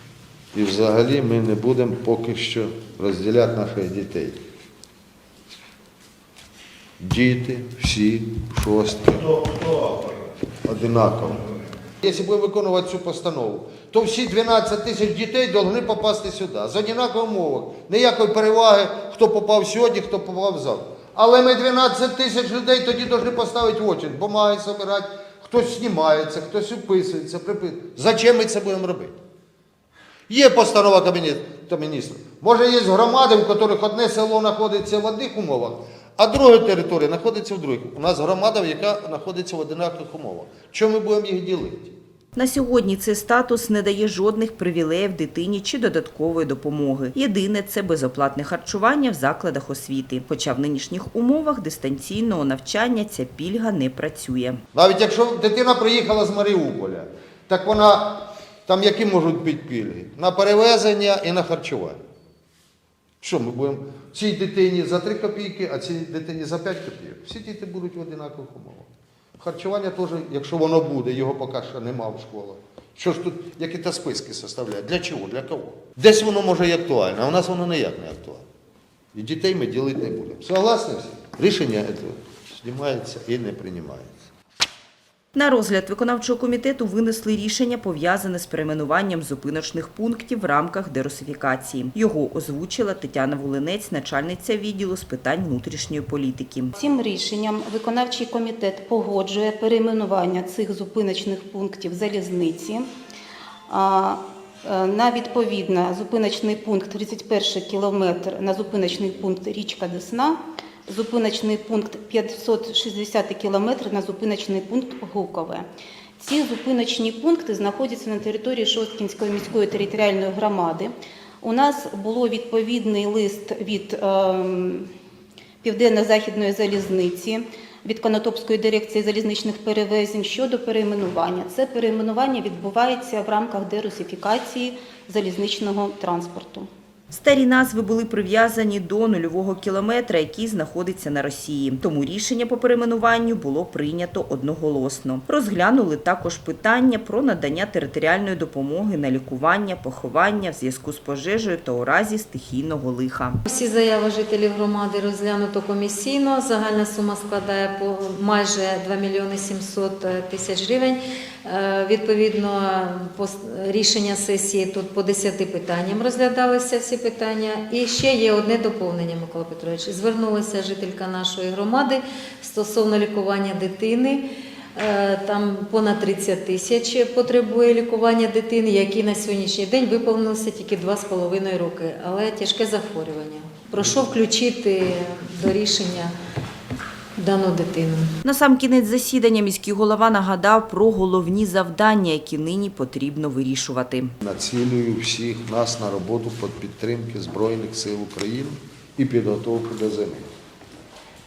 І взагалі ми не будемо поки що розділяти наших дітей. Діти, всі, шостки. Одинаково. Якщо будемо виконувати цю постанову, то всі 12 тисяч дітей повинні попасти сюди. З однакових умовах. Ніякої переваги, хто попав сьогодні, хто попав завтра. Але ми 12 тисяч людей тоді повинні поставити в очередь, бумаги збирати, хтось знімається, хтось виписується, приписується. Зачем ми це будемо робити? Є постанова Кабінету міністрів. Може, є громади, в яких одне село знаходиться в одних умовах, а друга територія знаходиться в других. У нас громада, яка знаходиться в однакових умовах. Чому ми будемо їх ділити? На сьогодні цей статус не дає жодних привілеїв дитині чи додаткової допомоги. Єдине це безоплатне харчування в закладах освіти. Хоча в нинішніх умовах дистанційного навчання ця пільга не працює. Навіть якщо дитина приїхала з Маріуполя, так вона там які можуть бути пільги? На перевезення і на харчування. Що ми будемо цій дитині за 3 копійки, а цій дитині за 5 копійок? Всі діти будуть в однакових умовах. Харчування теж, якщо воно буде, його поки що нема в школах. Що ж тут, які то списки составляють? Для чого? Для кого? Десь воно може і актуальне, а у нас воно ніяк не актуальне. І дітей ми ділити не будемо. Согласні всі? Рішення знімається і не приймається. На розгляд виконавчого комітету винесли рішення пов'язане з перейменуванням зупиночних пунктів в рамках дерусифікації. Його озвучила Тетяна Волинець, начальниця відділу з питань внутрішньої політики. Цим рішенням виконавчий комітет погоджує перейменування цих зупиночних пунктів залізниці е, на відповідно зупиночний пункт 31 кілометр на зупиночний пункт річка Десна, зупиночний пункт 560 кілометр на зупиночний пункт Гукове. Ці зупиночні пункти знаходяться на території Шосткінської міської територіальної громади. У нас було відповідний лист від ем, Південно-Західної залізниці від Конотопської дирекції залізничних перевезень щодо перейменування. Це перейменування відбувається в рамках дерусифікації залізничного транспорту. Старі назви були прив'язані до нульового кілометра, який знаходиться на Росії. Тому рішення по перейменуванню було прийнято одноголосно. Розглянули також питання про надання територіальної допомоги на лікування, поховання в зв'язку з пожежею та у разі стихійного лиха. Всі заяви жителів громади розглянуто комісійно. Загальна сума складає по майже 2 мільйони 700 тисяч гривень. Е, Відповідно, рішення сесії тут по 10 питанням розглядалися всі питання. І ще є одне доповнення, Микола Петрович. Звернулася жителька нашої громади стосовно лікування дитини. Е, Там понад 30 тисяч потребує лікування дитини, які на сьогоднішній день виповнилися тільки 2,5 роки, але тяжке захворювання. Прошу включити до рішення дану дитину. На сам кінець засідання міський голова нагадав про головні завдання, які нині потрібно вирішувати. Націлюю всіх нас на роботу під підтримки Збройних сил України і підготовку до зими.